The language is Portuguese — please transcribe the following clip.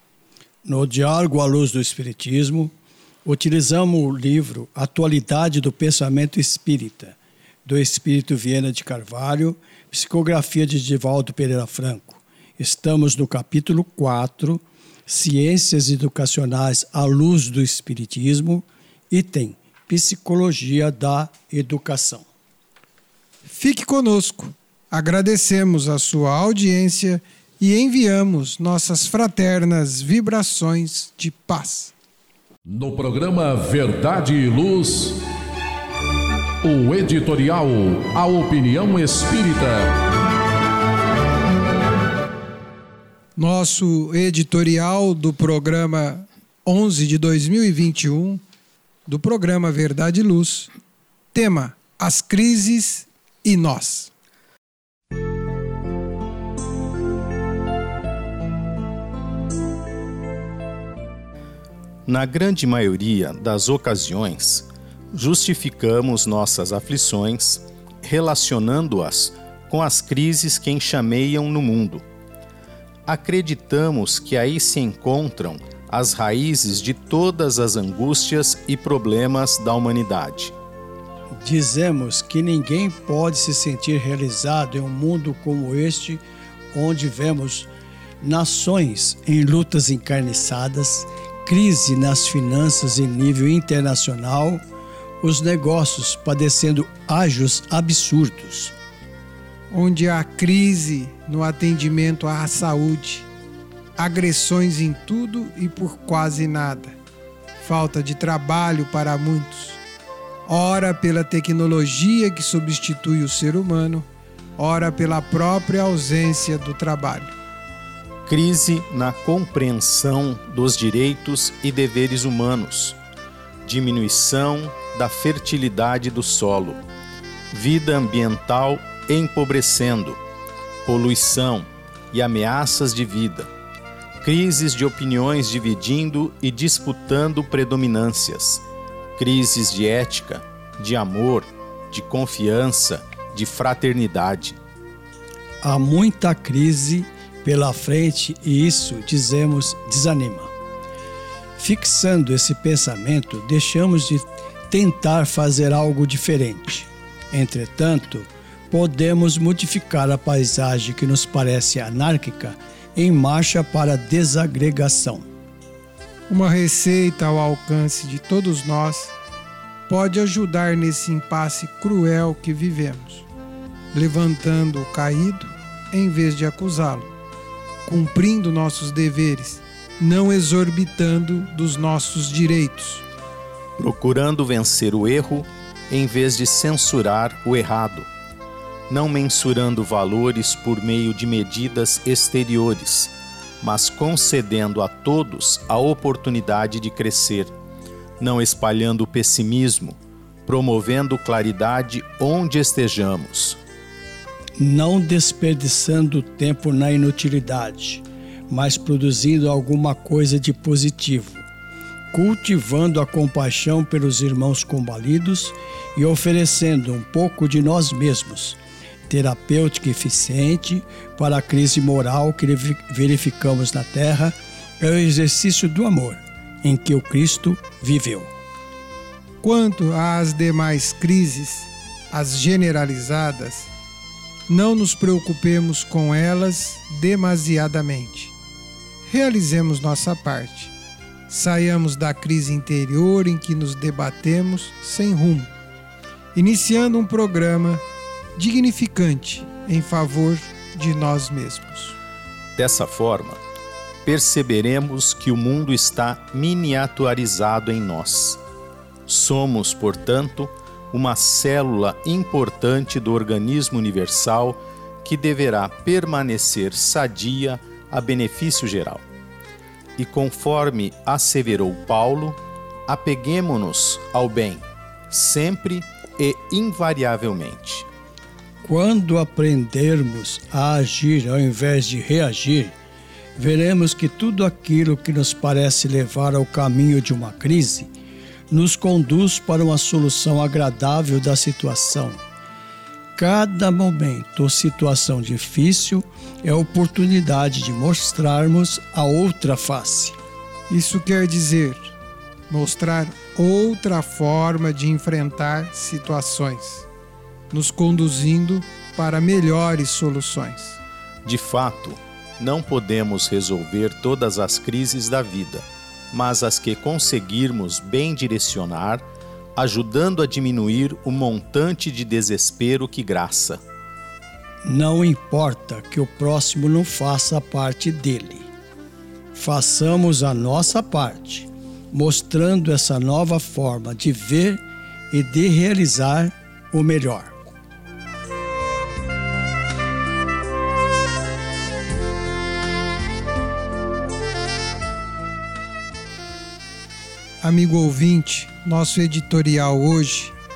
No Diálogo à Luz do Espiritismo, utilizamos o livro Atualidade do Pensamento Espírita, do Espírito Viena de Carvalho, psicografia de Divaldo Pereira Franco. Estamos no capítulo 4, Ciências Educacionais à Luz do Espiritismo, item Psicologia da Educação. Fique conosco. Agradecemos a sua audiência e enviamos nossas fraternas vibrações de paz. No programa Verdade e Luz, o editorial A Opinião Espírita. nosso editorial do programa 11 de 2021, do programa Verdade e Luz. Tema: As crises e nós. Na grande maioria das ocasiões, justificamos nossas aflições relacionando-as com as crises que enxameiam no mundo acreditamos que aí se encontram as raízes de todas as angústias e problemas da humanidade. Dizemos que ninguém pode se sentir realizado em um mundo como este, onde vemos nações em lutas encarniçadas, crise nas finanças em nível internacional, os negócios padecendo ágios absurdos. Onde há crise no atendimento à saúde, agressões em tudo e por quase nada, falta de trabalho para muitos, ora pela tecnologia que substitui o ser humano, ora pela própria ausência do trabalho crise na compreensão dos direitos e deveres humanos, diminuição da fertilidade do solo, vida ambiental empobrecendo, poluição e ameaças de vida, crises de opiniões dividindo e disputando predominâncias, crises de ética, de amor, de confiança, de fraternidade. Há muita crise pela frente e isso, dizemos, desanima. Fixando esse pensamento, deixamos de tentar fazer algo diferente. Entretanto, podemos modificar a paisagem que nos parece anárquica em marcha para desagregação. Uma receita ao alcance de todos nós pode ajudar nesse impasse cruel que vivemos, levantando o caído em vez de acusá-lo cumprindo nossos deveres, não exorbitando dos nossos direitos. Procurando vencer o erro em vez de censurar o errado. Não mensurando valores por meio de medidas exteriores, mas concedendo a todos a oportunidade de crescer. Não espalhando pessimismo, promovendo claridade onde estejamos não desperdiçando tempo na inutilidade, mas produzindo alguma coisa de positivo, cultivando a compaixão pelos irmãos combalidos e oferecendo um pouco de nós mesmos, terapêutica eficiente para a crise moral que verificamos na Terra, é o exercício do amor em que o Cristo viveu. Quanto às demais crises, as generalizadas, não nos preocupemos com elas demasiadamente. Realizemos nossa parte. Saiamos da crise interior em que nos debatemos sem rumo, iniciando um programa dignificante em favor de nós mesmos. Dessa forma, perceberemos que o mundo está miniaturizado em nós. Somos, portanto, uma célula importante do organismo universal que deverá permanecer sadia a benefício geral. E conforme asseverou Paulo, apeguemo-nos ao bem, sempre e invariavelmente. Quando aprendermos a agir ao invés de reagir, veremos que tudo aquilo que nos parece levar ao caminho de uma crise nos conduz para uma solução agradável da situação. Cada momento ou situação difícil é oportunidade de mostrarmos a outra face. Isso quer dizer mostrar outra forma de enfrentar situações, nos conduzindo para melhores soluções. De fato, não podemos resolver todas as crises da vida mas as que conseguirmos bem direcionar, ajudando a diminuir o montante de desespero que graça. Não importa que o próximo não faça a parte dele. Façamos a nossa parte, mostrando essa nova forma de ver e de realizar o melhor. Amigo ouvinte, nosso editorial hoje